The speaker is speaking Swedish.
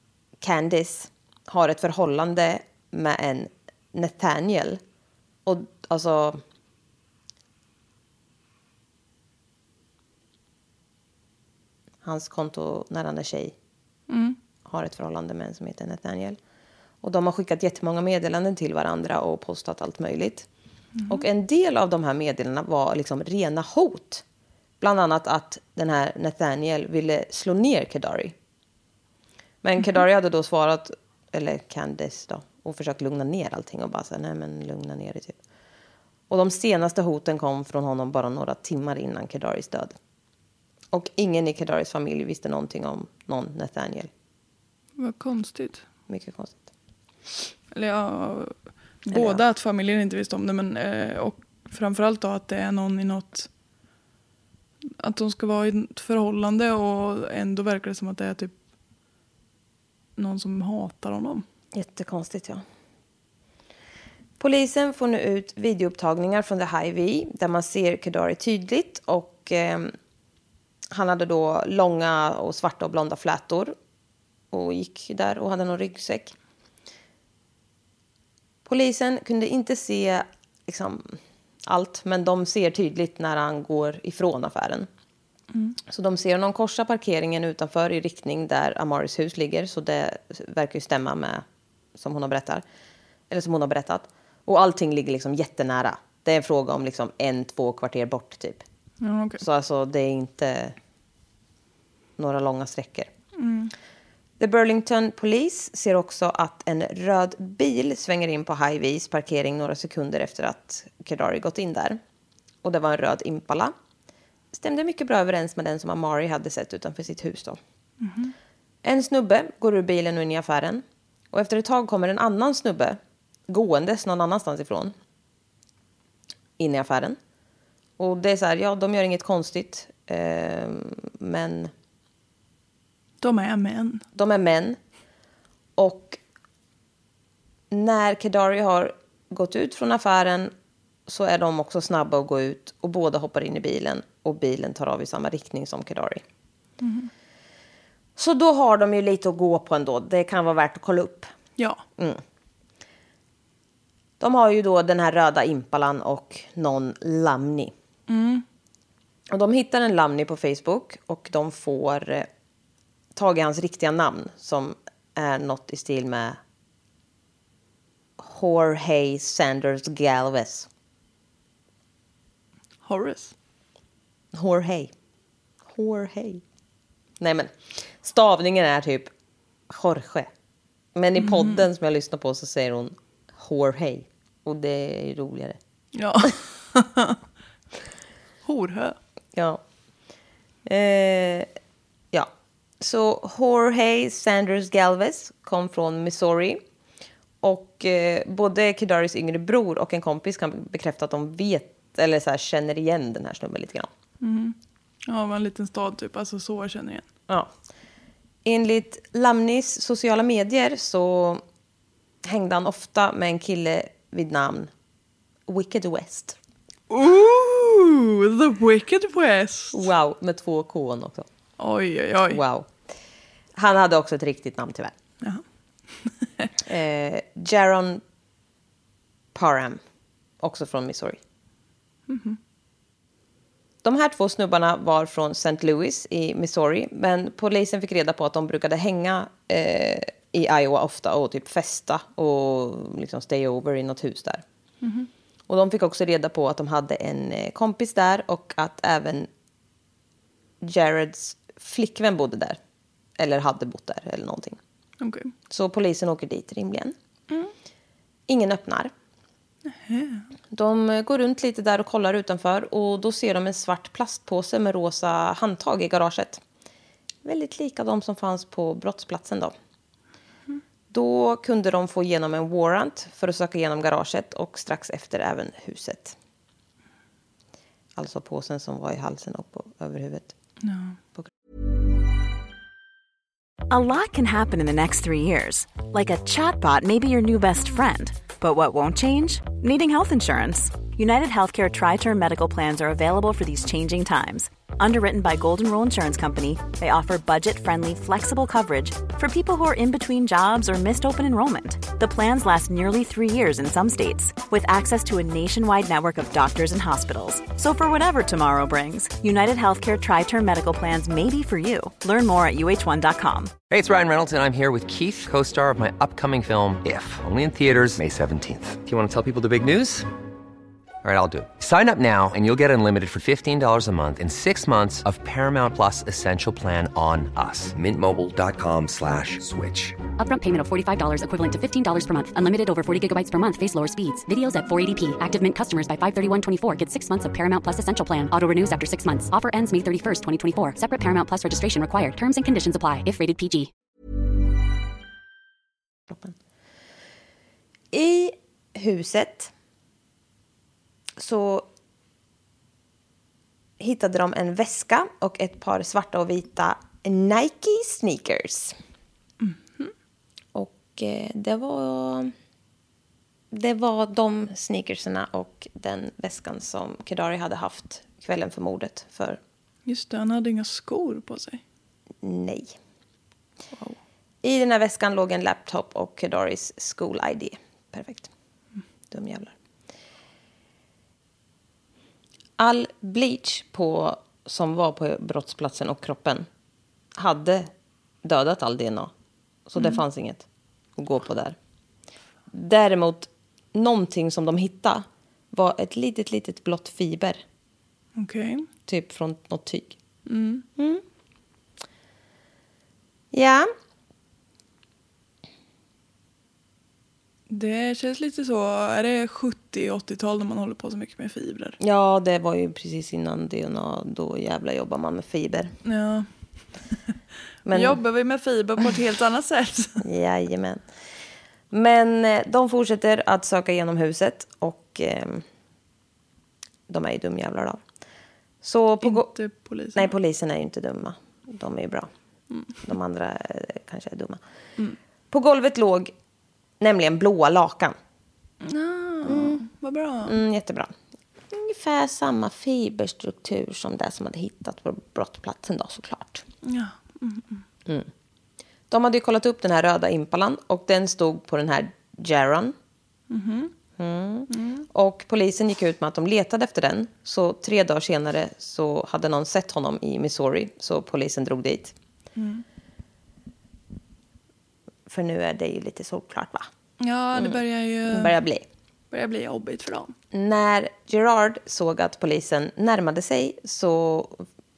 Candice, har ett förhållande med en Nathaniel. Och alltså... Hans konto när han är tjej har ett förhållande med en som heter Nathaniel. Och de har skickat jättemånga meddelanden till varandra och postat allt möjligt. Och en del av de här meddelandena var liksom rena hot. Bland annat att den här Nathaniel ville slå ner Kedari. Men Kedari hade då svarat, eller Candice då, och försökt lugna ner allting och bara säga nej men lugna ner dig typ. Och de senaste hoten kom från honom bara några timmar innan Kedaris död. Och ingen i Kedaris familj visste någonting om någon Nathaniel. Vad konstigt. Mycket konstigt. Eller ja, Eller båda ja. att familjen inte visste om det men eh, och framförallt då att det är någon i något att de ska vara i ett förhållande och ändå verkar det som att det är typ någon som hatar honom. Jättekonstigt, ja. Polisen får nu ut videoupptagningar från The High-V där man ser Kedari tydligt. Och, eh, han hade då långa och svarta och blonda flätor och gick där och hade någon ryggsäck. Polisen kunde inte se liksom, allt, men de ser tydligt när han går ifrån affären. Så de ser honom korsa parkeringen utanför i riktning där Amaris hus ligger. Så det verkar ju stämma med som hon har berättat. Eller som hon har berättat. Och allting ligger liksom jättenära. Det är en fråga om liksom en, två kvarter bort typ. Ja, okej. Så alltså det är inte några långa sträckor. The Burlington Police ser också att en röd bil svänger in på High-V's parkering några sekunder efter att Kedari gått in där. Och det var en röd Impala. Stämde mycket bra överens med den som Amari hade sett utanför sitt hus då. En snubbe går ur bilen och in i affären. Och efter ett tag kommer en annan snubbe gåendes någon annanstans ifrån. In i affären. Och det är så här, ja de gör inget konstigt. Eh, men De är män. de är män. Och när Kedari har gått ut från affären så är de också snabba att gå ut och båda hoppar in i bilen och bilen tar av i samma riktning som Kedari. Så då har de ju lite att gå på ändå. Det kan vara värt att kolla upp. Ja. De har ju då den här röda impalan och någon Lamni. Och de hittar en Lamni på Facebook och de får eh, tag i hans riktiga namn som är något i stil med Jorge Sanders Galvez. Horace. Jorge. Jorge. Nej men, stavningen är typ Jorge. Men i podden som jag lyssnar på så säger hon Jorge. Och det är ju roligare. Ja. Horhö. Ja. Eh, ja. Så Jorge Sanders Galvez kom från Missouri. Och eh, både Kedaris yngre bror och en kompis kan bekräfta att de vet eller så här, känner igen den här snubben lite grann. Ja, det var en liten stad typ. Alltså så jag känner igen. Ja. Enligt Lamnis sociala medier så hängde han ofta med en kille vid namn Wicked West. Ooh, the wicked west. Wow, med två K också. Oj, oj, oj. Wow. Han hade också ett riktigt namn tyvärr. Jaha. Eh, Jaron Parham, också från Missouri. De här två snubbarna var från St. Louis i Missouri, men polisen fick reda på att de brukade hänga eh, i Iowa ofta och typ festa och liksom stay over i något hus där. Och de fick också reda på att de hade en eh, kompis där och att även Jareds flickvän bodde där. Eller hade bott där eller någonting. Okej. Så polisen åker dit rimligen. Ingen öppnar. De eh, går runt lite där och kollar utanför och då ser de en svart plastpåse med rosa handtag i garaget. Väldigt lika de som fanns på brottsplatsen då. Då kunde de få igenom en warrant för att söka igenom garaget och strax efter även huset. Alltså påsen som var i halsen och på, över huvudet. På A lot can happen in the next three years. Like a chatbot may be your new best friend. But what won't change? Needing health insurance. United Healthcare Tri Term Medical Plans are available for these changing times. Underwritten by Golden Rule Insurance Company, they offer budget friendly, flexible coverage for people who are in between jobs or missed open enrollment. The plans last nearly three years in some states, with access to a nationwide network of doctors and hospitals. So, for whatever tomorrow brings, United Healthcare Tri Term Medical Plans may be for you. Learn more at uh1.com. Hey, it's Ryan Reynolds, and I'm here with Keith, co star of my upcoming film, If, only in theaters, May 17th. Do you want to tell people the big news? All right, I'll do it. Sign up now and you'll get unlimited for $15 a month in six months of Paramount Plus Essential Plan on us. Mintmobile.com slash switch. Upfront payment of $45 equivalent to $15 per month. Unlimited over 40 gigabytes per month. Face lower speeds. Videos at 480p. Active Mint customers by 531.24 get six months of Paramount Plus Essential Plan. Auto renews after six months. Offer ends May 31st, 2024. Separate Paramount Plus registration required. Terms and conditions apply if rated PG. I huset så hittade de en väska och ett par svarta och vita Nike sneakers. Och eh, det var... Det var de sneakerserna och den väskan som Kedari hade haft kvällen för mordet för Just det, han hade inga skor på sig. nej. I den här väskan låg en laptop och Kedaris school ID. Perfekt. Dum jävlar. All bleach på, som var på brottsplatsen och kroppen hade dödat all DNA. Så det fanns inget att gå på där. Däremot, någonting som de hittade var ett litet, litet blått fiber. Okej. Typ från något tyg. Mm. Ja. Det känns lite så, är det 70-80-tal när man håller på så mycket med fibrer? ja, det var ju precis innan DNA. Då jävla jobbar man med fiber. Ja. Men, Jobbar vi med fiber på ett helt annat sätt? Jajamän. Men eh, de fortsätter att söka igenom huset och eh, de är ju dumjävlar då. Så på Inte polisen. Nej, polisen är ju inte dumma. De är ju bra. De andra eh, kanske är dumma. På golvet låg nämligen blåa lakan. Vad bra. Mm, jättebra. Ungefär samma fiberstruktur som det som hade hittat på brottsplatsen då såklart. Ja. De hade ju kollat upp den här röda impalan och den stod på den här Jaron. Mm. Och polisen gick ut med att de letade efter den. Så tre dagar senare så hade någon sett honom i Missouri. Så polisen drog dit. För nu är det ju lite solklart va? Ja, det börjar ju Det börjar bli. börjar bli jobbigt för dem. När Gerard såg att polisen närmade sig så...